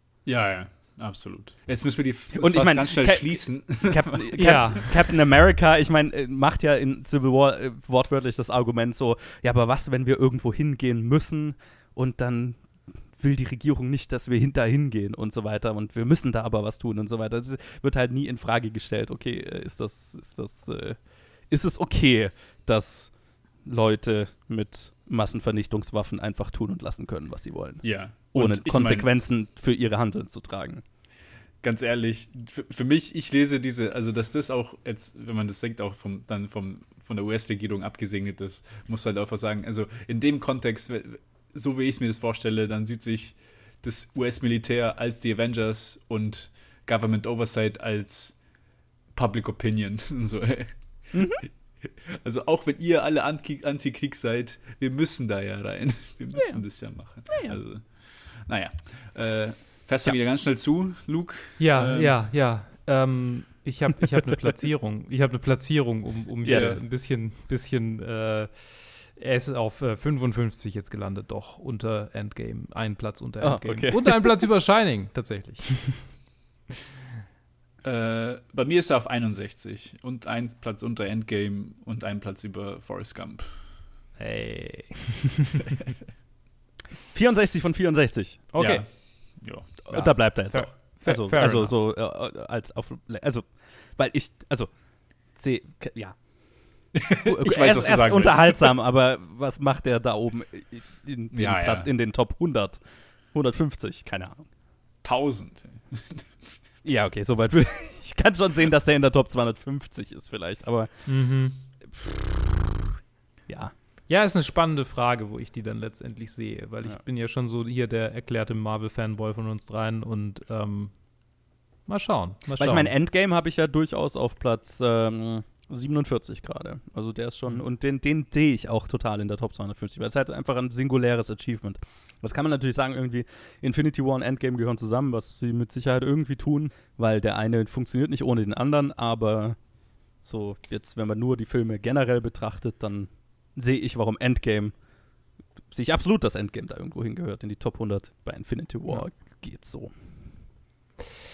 Ja, ja, absolut. Jetzt müssen wir die Und ich mein, ganz schnell Ca- schließen. Captain, Cap Ja. Captain America, ich meine, äh, macht ja in Civil War äh, wortwörtlich das Argument so, ja, aber was, wenn wir irgendwo hingehen müssen und dann will die Regierung nicht, dass wir hinter hingehen und so weiter und wir müssen da aber was tun und so weiter. Das wird halt nie in Frage gestellt, okay, äh, ist das, ist das, äh, ist es okay, dass Leute mit Massenvernichtungswaffen einfach tun und lassen können, was sie wollen, ja. ohne ich mein, Konsequenzen für ihre Handeln zu tragen. ganz ehrlich, für, für mich, ich lese diese, also dass das auch jetzt, wenn man das denkt, auch vom, dann vom, von der US-Regierung abgesegnet ist, muss halt einfach sagen, also in dem Kontext, so wie ich es mir das vorstelle, dann sieht sich das US-Militär als die Avengers und Government Oversight als Public Opinion. so, ey. Also auch wenn ihr alle Anti- Anti-Krieg seid, wir müssen da ja rein. Wir müssen das ja machen. ja. Also, naja. Äh, fährst du wieder ganz schnell zu, Luke? Ja, Ähm, ja, ja. Ähm, ich habe ich hab eine Platzierung. Ich habe eine Platzierung, um, um Yes. hier ein bisschen, bisschen äh, Er ist auf äh, 55 jetzt gelandet, doch unter Endgame. Ein Platz unter Ah, Endgame. okay. Und ein Platz über Shining, tatsächlich. Äh, bei mir ist er auf 61 und ein Platz unter Endgame und ein Platz über Forrest Gump. Hey. 64 von 64. Okay. Ja. ja. Da bleibt er jetzt Fair- auch. fair- Also, fair also enough. so äh, als auf also weil ich also sehe ja Ich weiß, ist, was du ist unterhaltsam, aber was macht er da oben in den, Ja, ja. In den Top 100? 150, keine Ahnung. 1000. Ja, okay, soweit will ich kann schon sehen, dass der in der Top 250 ist vielleicht, aber Mhm. ja. Ja, ist eine spannende Frage, wo ich die dann letztendlich sehe, weil ich Ja. bin ja schon so hier der erklärte Marvel-Fanboy von uns dreien und ähm, mal schauen. Mal Weil schauen. ich mein Endgame habe ich ja durchaus auf Platz ähm, 47 gerade. Also der ist schon, Mhm. und den, den sehe ich auch total in der Top 250, weil es halt einfach ein singuläres Achievement. Das kann man natürlich sagen, irgendwie Infinity War und Endgame gehören zusammen, was sie mit Sicherheit irgendwie tun, weil der eine funktioniert nicht ohne den anderen, aber so jetzt, wenn man nur die Filme generell betrachtet, dann sehe ich, warum Endgame, sehe ich absolut, dass Endgame da irgendwo hingehört, in die Top 100. Bei Infinity War geht's so.